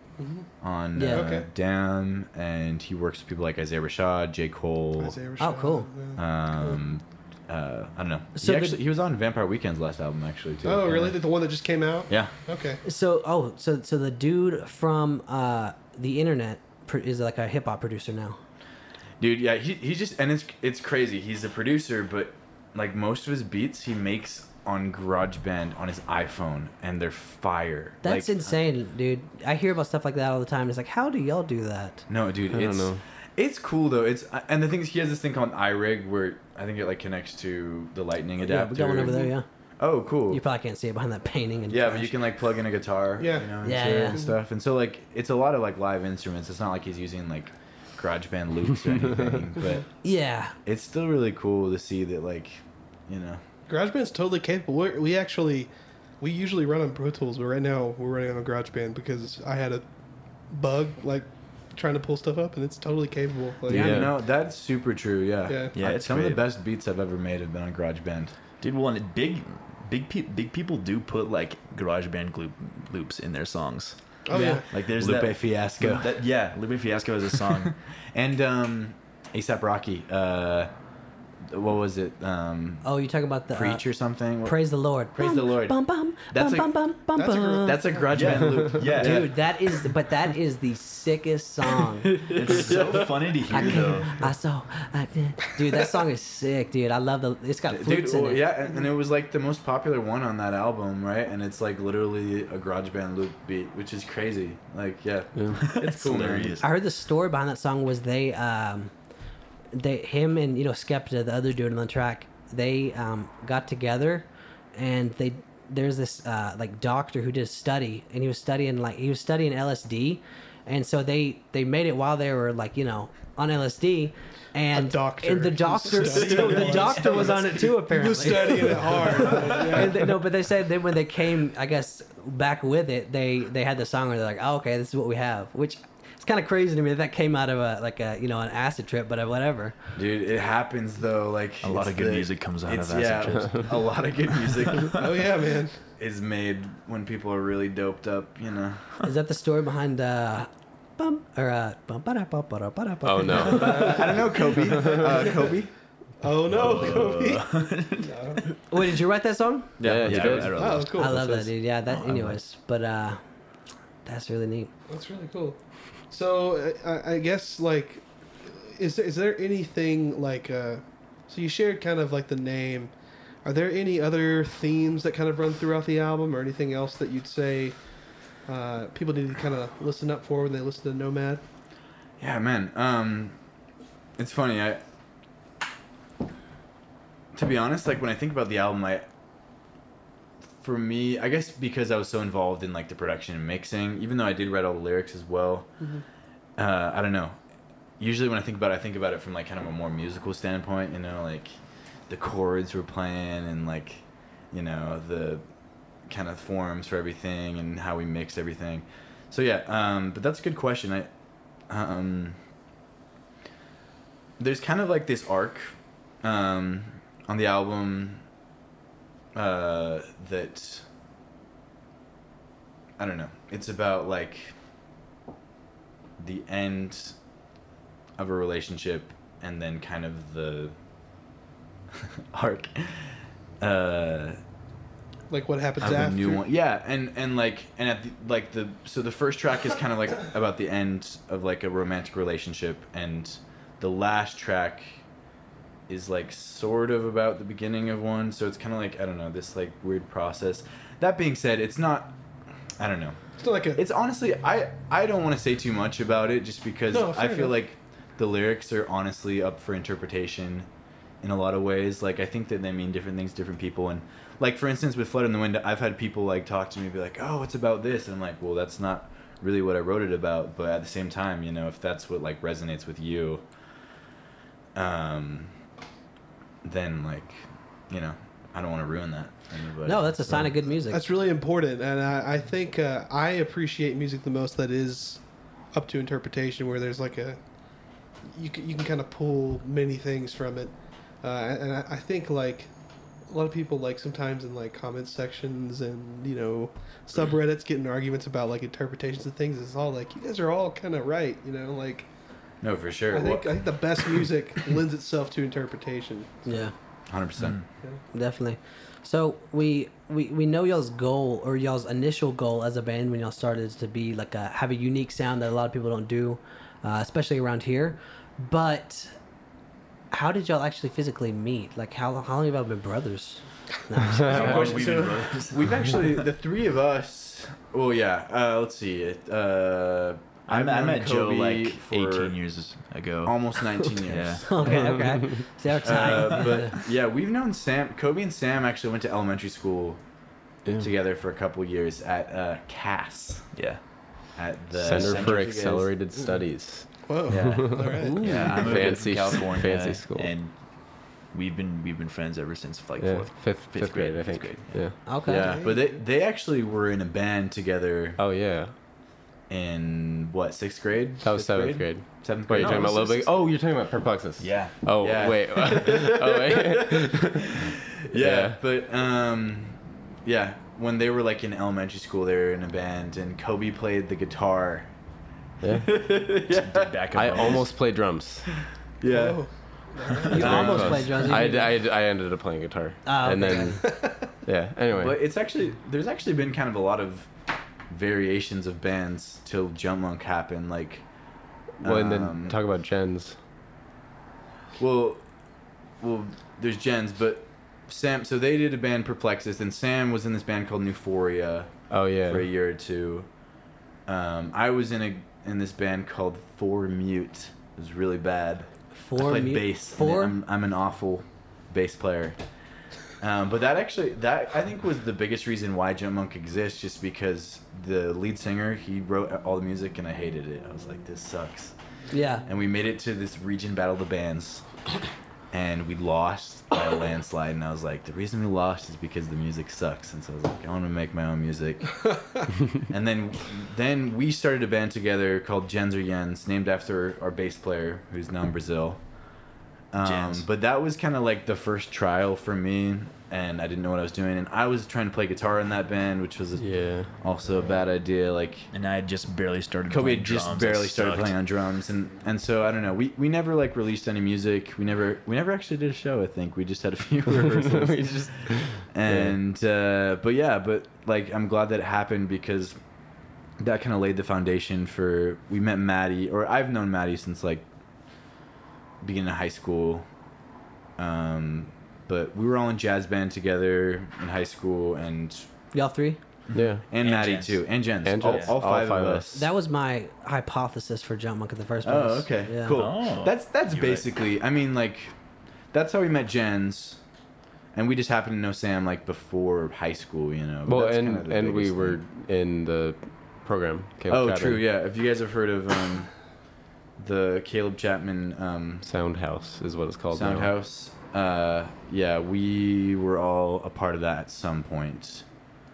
on Yeah. uh, Okay. Damn, and he works with people like Isaiah Rashad, J Cole. Isaiah Oh, Rashad, cool. yeah. Um, uh, I don't know. So he the- actually he was on Vampire Weekend's last album actually too. Oh, Yeah. really? The- The one that just came out? Yeah. Okay. So oh, so so the dude from uh the internet pr- is like a hip hop producer now. Dude, yeah, he, he just and it's it's crazy. He's a producer, but like most of his beats he makes on GarageBand on his iPhone and they're fire. That's Like, uh, insane, dude. I hear about stuff like that all the time. It's like, how do y'all do that? No, dude, don't it's know. it's cool though. It's and the thing is he has this thing called iRig where I think it like connects to the lightning Yeah, adapter. we got one over there. Yeah, Oh, cool. you probably can't see it behind that painting. And yeah, but trash. you can like plug in a guitar, Yeah. you know, into Yeah, it yeah. and stuff. And so like it's a lot of like live instruments. It's not like he's using like GarageBand loops or anything, but Yeah, it's still really cool to see that like, you know, GarageBand's totally capable. We're, we actually, we usually run on Pro Tools, but right now we're running on GarageBand because I had a bug like trying to pull stuff up, and it's totally capable. Like, Yeah, Yeah. no, that's super true. Yeah, Yeah. Yeah, Uh, it's some of the creative. best beats I've ever made have been on GarageBand. Dude, well, and big, big, pe- big people do put like GarageBand loop, loops in their songs. Oh yeah. Yeah. Like there's Lupe that, Fiasco that- yeah, Lupe Fiasco has a song. and um, ASAP Rocky. Uh, what was it? Um, Oh, you talk about the uh, Preach or something? What- praise the Lord. Praise the Bum, Lord. Bum bum. That's bum, a- bum, bum, bum, that's a gr- bum. That's a GarageBand loop. Yeah. dude. That is, but that is the sickest song. It's so funny to I hear though. can I saw. I did. Dude, that song is sick, dude. I love the. It's got Dude, flutes well, in it. yeah, and and it was like the most popular one on that album, right? And it's like literally a GarageBand loop beat, which is crazy. Like, yeah, it's It's cool. man. hilarious. I heard the story behind that song was they, um, they him and you know Skepta, the other dude on the track, they um, got together, and they there's this uh, like doctor who did a study, and he was studying like he was studying LSD, and so they they made it while they were like you know on LSD. And, doctor and the who doctor, studied the doctor was on it too. Apparently, He was studying it hard. Yeah. and they, no, but they said that when they came, I guess back with it, they they had the song where they're like, oh, okay, this is what we have, which it's kind of crazy to me that that came out of a like a you know an acid trip, but uh, whatever. Dude, it happens though. Like A lot it's of good music comes out of it's- acid yeah, A lot of good music Oh yeah, man. is made when people are really doped up. You know. Is that the story behind uh, bum or uh, bum ba da ba ba da ba da ba? Oh no. I don't know, Kobe. Uh, Kobe. Oh no, Uh, Kobe. Wait, did you wrote that song? Yeah, yeah, it's I, good. I wrote Oh those. cool. I love that, That's- dude. Yeah, that. anyways, but uh, that's really neat. That's really cool. So I- I, I guess like, is there, is there anything like? Uh, so you shared kind of like the name. Are there any other themes that kind of run throughout the album, or anything else that you'd say uh, people need to kind of listen up for when they listen to Nomad? Yeah, man. Um, it's funny. I, to be honest, like when I think about the album, I, for me, I guess because I was so involved in like the production and mixing, even though I did write all the lyrics as well. Uh, I don't know. usually when I think about it, I think about it from like kind of a more musical standpoint, you know, like the chords we're playing and like, you know, the kind of forms for everything and how we mix everything. So yeah, um, but that's a good question. I, um, there's kind of like this arc, um, on the album, uh, that I don't know. It's about like the end of a relationship and then kind of the arc uh, Like what happens of a after? new one. Yeah, and and like and at the, like the so the first track is kind of like about the end of like a romantic relationship, and the last track is like sort of about the beginning of one. So it's kind of like I don't know this like weird process. That being said, it's not. I don't know. It's not like a. It's honestly, I I don't want to say too much about it just because No, I fair feel enough. like the lyrics are honestly up for interpretation in a lot of ways. Like I think that they mean different things to different people and like for instance with Flood in the Wind, I've had people like talk to me be like, "Oh, it's about this." And I'm like, "Well, that's not really what I wrote it about, but at the same time, you know, if that's what like resonates with you, um then like, you know, I don't want to ruin that." for anybody. No, that's a sign So- of good music. That's really important, and I, I think uh, I appreciate music the most that is up to interpretation, where there's like a you can, you can kind of pull many things from it, uh, and I, I think like a lot of people like sometimes in like comment sections and you know subreddits get in arguments about like interpretations of things. It's all like you guys are all kind of right, you know. Like No, for sure. I think I think the best music lends itself to interpretation. yeah. 100%. Hmm. Definitely. So we we we know y'all's goal or y'all's initial goal as a band when y'all started is to be like a have a unique sound that a lot of people don't do, uh, especially around here. But how did y'all actually physically meet? Like how how long have y'all been brothers? Uh, We've actually the three of us. Well, yeah. Uh, let's see. It. Uh, I, I've met- I known met Joe Kobe like for Um, 18 years ago. almost 19 years. Yeah. okay, okay. See how exciting. Uh, but yeah, we've known Sam. Kobe and Sam actually went to elementary school Yeah. together for a couple years at uh, Cass Yeah. at the Center, for you guys- Accelerated Studies. Whoa! Yeah. all right. Yeah, I moved Fancy- to California, fancy school. and we've been we've been friends ever since like Yeah, fourth, Mm-hmm. fifth, fifth, grade, I think. yeah. okay. Yeah, but they they actually were in a band together Oh yeah. in what sixth grade? That was Fifth seventh grade. Seventh grade. Wait, you're talking No, about it was Little Big? sixth- Oh, you're talking about Perplexus. Yeah. Oh Yeah. wait. oh wait. yeah, Yeah. but um, yeah, when they were like in elementary school, they were in a band, and Kobe played the guitar. Yeah. Did backup I vocals. almost played drums. Yeah, Oh. Whoa. you Very almost close. played drums. I, You- I, I ended up playing guitar. Ah, and okay. then, yeah. Anyway. but it's actually there's actually been kind of a lot of variations of bands till Jump Monk happened. Like, well, um, and then talk about Jen's. Well, well, there's Jen's, but Sam. So they did a band Perplexus, and Sam was in this band called Euphoria Oh yeah. for a year or two. Um, I was in a in this band called Four Mute. It was really bad. I four played mu- bass. and Four. I'm, I'm an awful bass player. Um, but that actually, that I think was the biggest reason why Jump Monk exists, just because the lead singer he wrote all the music and I hated it. I was like, this sucks. yeah. And we made it to this region battle of the bands, and we lost by a landslide. And I was like, the reason we lost is because the music sucks. And so I was like, I want to make my own music. and then, then we started a band together called Jens or Jens, named after our bass player, who's now in Brazil. Um, Jens. but that was kind of like the first trial for me, and I didn't know what I was doing. And I was trying to play guitar in that band, which was Yeah. also a bad idea. Like and I had just barely started. Kobe playing had just drums. I barely started sucked. playing on drums, and and so I don't know. We we never like released any music. We never we never actually did a show. I think we just had a few rehearsals. we just. and uh, but yeah, but like I'm glad that it happened because that kind of laid the foundation for. We met Maddie, or I've known Maddie since like beginning of high school. Um, but we were all in jazz band together in high school, and Y'all three. Yeah. and, And Maddie Jens. too, and Jens, And all, Jens. all All five five of of us. That was my hypothesis for Jump Monk in the first place. Oh, okay, Yeah. cool. Oh. That's that's You're right. basically. I mean, like, that's how we met Jens, and we just happened to know Sam like before high school, you know. but Well, that's and kinda the and we biggest were thing. in the program. Caleb Oh, Chapman. true. Yeah. If you guys have heard of um, the Caleb Chapman um, Soundhouse is what it's called. now. Soundhouse. Uh, yeah, we were all a part of that at some point.